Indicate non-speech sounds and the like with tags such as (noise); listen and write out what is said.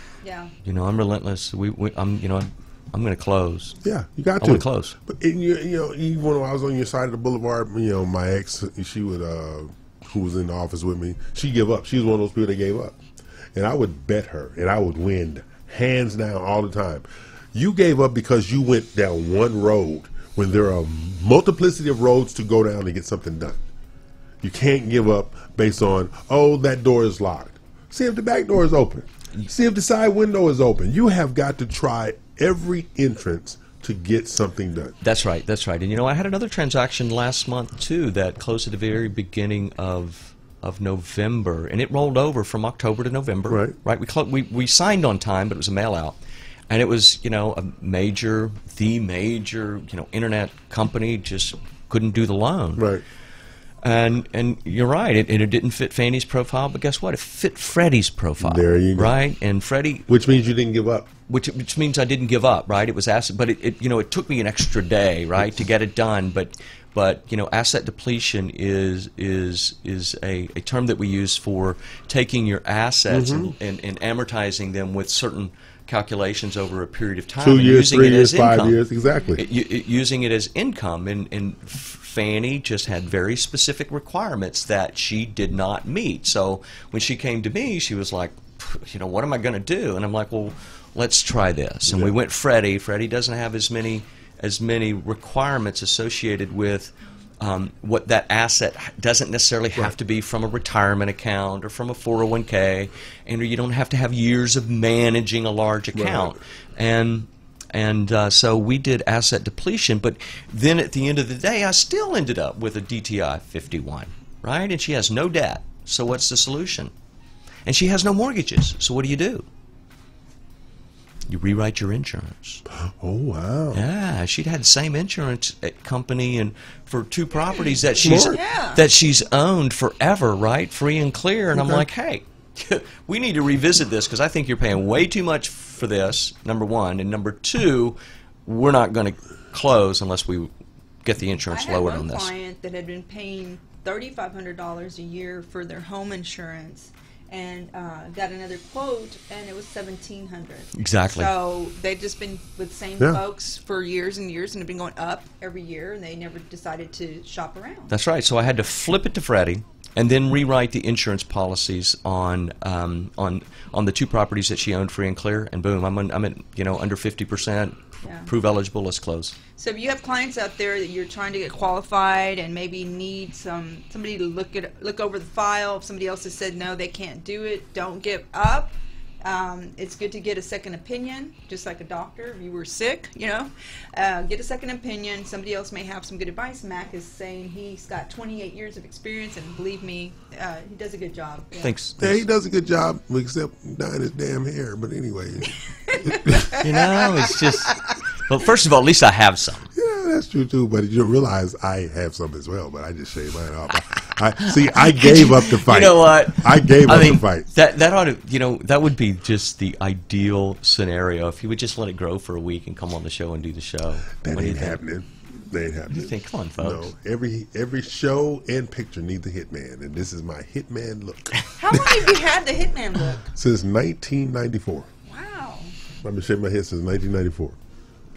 Yeah. you know, I'm relentless. We, we I'm you know I'm going to close. Yeah, you got I to wanna close. But and you, you know, even when I was on your side of the boulevard, you know, my ex, she would, uh, who was in the office with me, she give up. She was one of those people that gave up, and I would bet her, and I would win hands down all the time. You gave up because you went down one road when there are multiplicity of roads to go down to get something done. You can't give up based on, oh, that door is locked. See if the back door is open. See if the side window is open. You have got to try every entrance to get something done. That's right. That's right. And you know, I had another transaction last month too that closed at the very beginning of of November, and it rolled over from October to November. Right. Right. We clo- we we signed on time, but it was a mail out, and it was you know a major, the major you know internet company just couldn't do the loan. Right. And and you're right. It, it didn't fit Fannie's profile, but guess what? It fit Freddie's profile. There you go. Right. And Freddie Which means you didn't give up. which which means I didn't give up, right? It was asset, but it, it you know it took me an extra day, right, to get it done. But but you know asset depletion is is is a, a term that we use for taking your assets and, mm-hmm. and, and amortizing them with certain calculations over a period of time. Two years, using three it years, as five income. years, exactly. It- it- using it as income, and, and Fannie just had very specific requirements that she did not meet. So when she came to me, she was like, you know, what am I going to do? And I'm like, well, let's try this. And we went Freddie. Freddie doesn't have as many as many requirements associated with um, what that asset doesn't necessarily have to be from a retirement account or from a 401k, and you don't have to have years of managing a large account. And and uh, so we did asset depletion, but then at the end of the day, I still ended up with a DTI 51, right? And she has no debt. So what's the solution? And she has no mortgages. So what do you do? You rewrite your insurance. Oh wow! Yeah, she'd had the same insurance uh, company and for two properties that she's Yeah. that she's owned forever, right? Free and clear. And I'm like, hey, (laughs) we need to revisit this because I think you're paying way too much for this. Number one, and number two, we're not going to close unless we get the insurance had lowered on this. I had A client that had been paying thirty-five hundred dollars a year for their home insurance, and uh, got another quote, and it was seventeen hundred. Exactly. So they've just been with the same Yeah. folks for years and years, and have been going up every year, and they never decided to shop around. That's right. So I had to flip it to Freddie and then rewrite the insurance policies on um, on on the two properties that she owned free and clear. And boom, I'm, on, I'm at you know under fifty percent. Yeah. Prove eligible. Let's close. So if you have clients out there that you're trying to get qualified and maybe need some somebody to look at look over the file, if somebody else has said no, they can't do it, don't give up. Um, it's good to get a second opinion, just like a doctor. If you were sick, you know, uh, get a second opinion. Somebody else may have some good advice. Mack is saying he's got 28 years of experience, and believe me, uh, he does a good job. Yeah. Thanks. Yeah, he does a good job, except dyeing his damn hair. But anyway, (laughs) You know, it's just. Well, first of all, at least I have some. yeah, that's true too. But you realize I have some as well. But I just shave mine off. I, I see. I (laughs) gave up the fight. You know what? I gave I up mean, the fight. That that ought to, you know, that would be just the ideal scenario if you would just let it grow for a week and come on the show and do the show. That What ain't happening. That ain't happening. You think? Come on, folks. No, every every show and picture needs a hitman, and this is my hitman look (laughs) How long have you had the Hitman look? since 1994. Wow. I've been shaving my head since 1994.